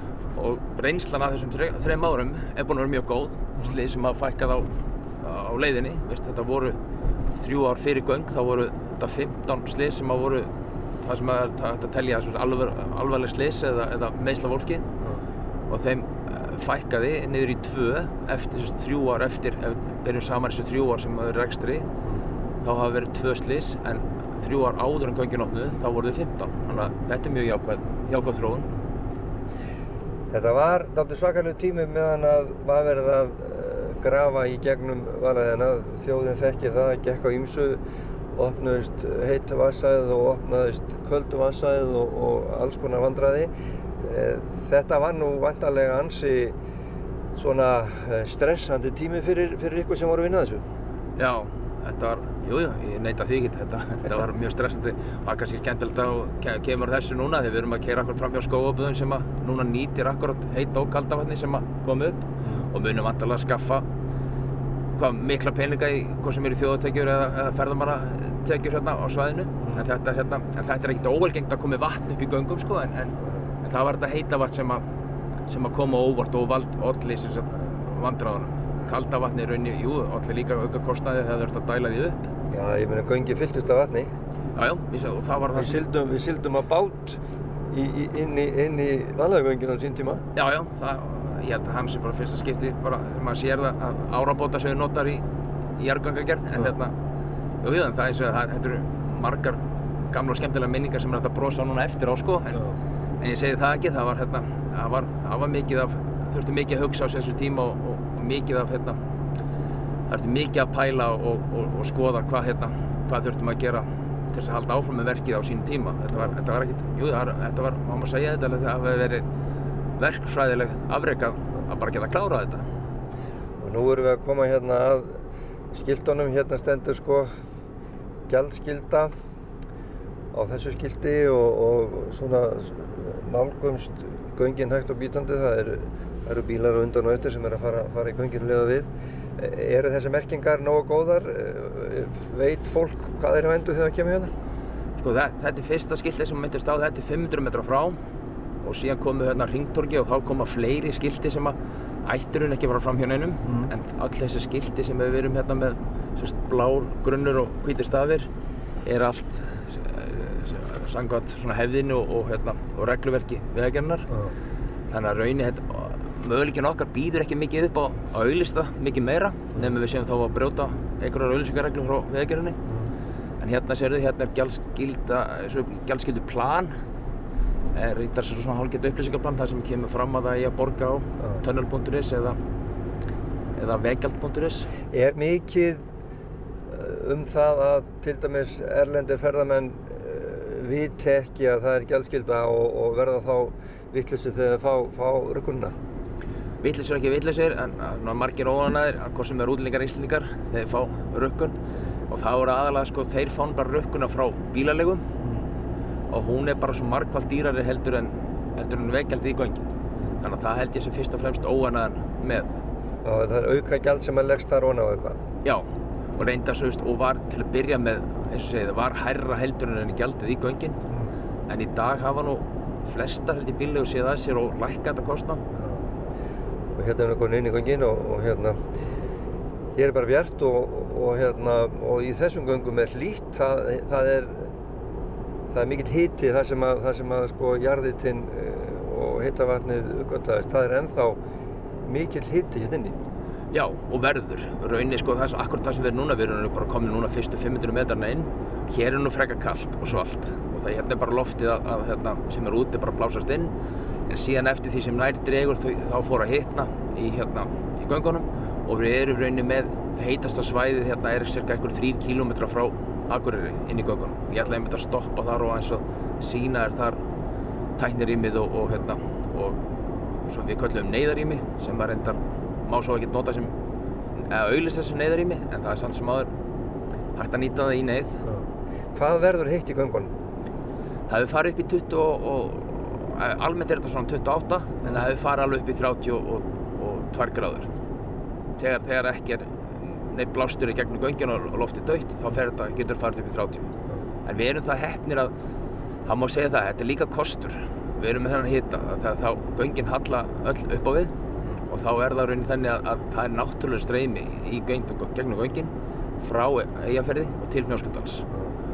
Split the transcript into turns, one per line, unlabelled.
og reynslan af þessum þre, þreim árum er búin að vera mjög góð, slið sem hafa fækkað á, á leiðinni, Vist, þetta voru þrjú ár fyrir göng, þá voru þetta 15 slið sem hafa voru það sem að telja alvar, alvarleg slis eða, eða meðsla fólki mm. og þeim fækkaði niður í tvö eftir þessu þrjú ár eftir, ef við byrjum saman þessu þrjú ár sem hafa verið rekstri þá hafa verið tvö slis en þrjú ár áður en göngin opnuð þá voru þau 15 þannig að þetta er mjög jákvæð, jákvæð þróun.
Þetta var náttúrulega svakalegu tími meðan að var verið að uh, grafa í gegnum valaðina þjóðin þekkir það, það gekk á ímsu opnaðist heitu vassæð og opnaðist köldu vassæð og, og alls konar vandraði þetta var nú vantarlega ansi svona uh, stressandi tími fyrir, fyrir ykkur sem voru að vinna þessu?
Já þetta var, jújú, ég neita því ekki, þetta, þetta var mjög stressandi. Það kannski skemmtilegt að kemur þessu núna þegar við erum að keira akkurat fram hjá skóaböðum sem að núna nýtir akkurat heit og kaldavatni sem að koma upp og munum vantilega að skaffa hvað mikla peninga í hvað sem eru þjóðatekjur eða, eða ferðamannatekjur hérna á svæðinu. En þetta, hérna, en þetta er ekkert óvelgengt að komi vatn upp í göngum sko en, en, en það var þetta heita vatn sem að, sem að koma óvart og vald allir vandráðunum kalda vatni í rauninni, jú, allir líka auka kostnaði þegar þú ert að dæla því upp.
Já, ég meina, göngi fylltist af vatni.
Já, já, og það var það.
Við syldum, við syldum að bát í, í, inn í, í vanlagönginu á sín tíma.
Já, já, það, ég held að hans er bara fyrsta skipti, bara maður sér það að árabóta sem við notar í, jargangagerð, en hérna, en það er og það, þetta eru margar gamla og skemmtilega minningar sem er að brosa núna eftir á, sko, en, en ég segi það ekki, það var, hérna, það var, það var mikið af, þurfti mikið að hugsa á þessu tíma og, og mikið af hérna, það ertu mikið að pæla og, og, og skoða hvað, hérna, hvað þurftum að gera til þess að halda áfram með verkið á sínum tíma. Þetta var, þetta var ekkert, jú það þetta var, má maður segja þetta, þetta hafi verið verkfræðileg afreikað að bara geta að klára þetta.
Og nú erum við að koma hérna að skildunum, hérna stendur sko gjaldskilda á þessu skildi og, og svona nálgumst göngin hægt og bítandi, það er eru bílar á undan og eftir sem er að fara, fara í gönginu liða við. Eru þessi merkingar nógu góðar? Veit fólk hvað þeir hafa endur þegar það kemur hérna?
Sko þetta er fyrsta skiltið sem myndist á, þetta er 500 metra frá og síðan komu hérna ringtorki og þá koma fleiri skildi sem að ætturinn ekki fara fram hjá neinum
Mm.
en all þessi skildi sem við erum hérna með sérst, blár, grunnur og hvítir stafir er allt svona hefðinu og, og, hérna, og regluverki viðagernar þannig að raunni þetta möguleikin okkar býður ekki mikið upp á að auðlista mikið meira nefnum við séum þá að brjóta einhverjar auðlisingarreglum frá viðagerðinni en hérna sérðu, hérna er gjaldskyldu plan. Er reyndar sem svona hálfgeta upplýsingaplan þar sem kemur fram að það eigi að borga á tunnel.is eða, eða vegjald.is
Er mikið uh, um það að til dæmis erlendir ferðamenn uh, viti ekki að það er gjaldskylda og, og verða þá vittlusi þegar fá, fá rökkunna?
Vittlisur ekki vittlisur en uh, margir óanæðir, hvort sem er útlendingar íslendingar þeir fá rökkun. Og þá eru aðalega sko þeir fá bara rökkuna frá bílalegum. Og hún er bara svo margfald dýrari heldur en, heldur en vegjaldið í göngin þannig að það held ég sem fyrst og fremst óanæðan með.
Og það er auka gjald sem að leggst þar ón á eitthvað.
Já, og reynda svo veist, og var til að byrja með, eins og segið, það var hærra heldur en gjaldið í göngin. En í dag hafa nú flestar held í bílegu séð að sér og lækka þetta kostnað.
Og hérna er við komin inn í göngin og, og hérna, hér er bara bjart og, og hérna, og í þessum göngum er hlýtt, það, það er, það er mikill hiti þar sem að, þar sem að sko jarðitinn eh, og hitavatnið uppgöttaðist, það er ennþá mikill hiti hérna inni.
Já, og verður. Raunin, sko, það er akkurat það sem við erum núna, við erum bara komin núna fyrstu 500 metrarna inn. Hér er nú freka kallt og svalt og það hérna er bara loftið að, að hérna, sem er úti bara blásast inn. En síðan eftir því sem nær dregur þau, þá fór að hitna í, hérna, í göngunum og við erum raunin með heitasta svæðið hérna er cirka einhver 3 km frá Akureyri inn í göngunum. Ég ætla einmitt að stoppa þar og eins og sína er þar tæknirýmið og, og, hérna, og svo má svo ekki nota sem eða auðlýsa sem neyðarými en það er samt sem áður hægt að nýta það í neyð.
Hvað verður heitt í göngunum?
það hefur farið upp í 20 og, og eh, almennt er þetta svona 28 en það hefur farið alveg upp í 30 og, og 2 gráður. Þegar, þegar ekki er neitt blástur í gegnum göngin og loftið dögt þá þetta, getur farið upp í 30 en við erum það heppnir að það má segja það, þetta er líka kostur. Við erum með þennan hita að þá göngin halla öll upp á við og þá er það raunin þannig að, að það er náttúrulega streymi í gegnum göngin frá Eyjafærði og til Fnjóskandals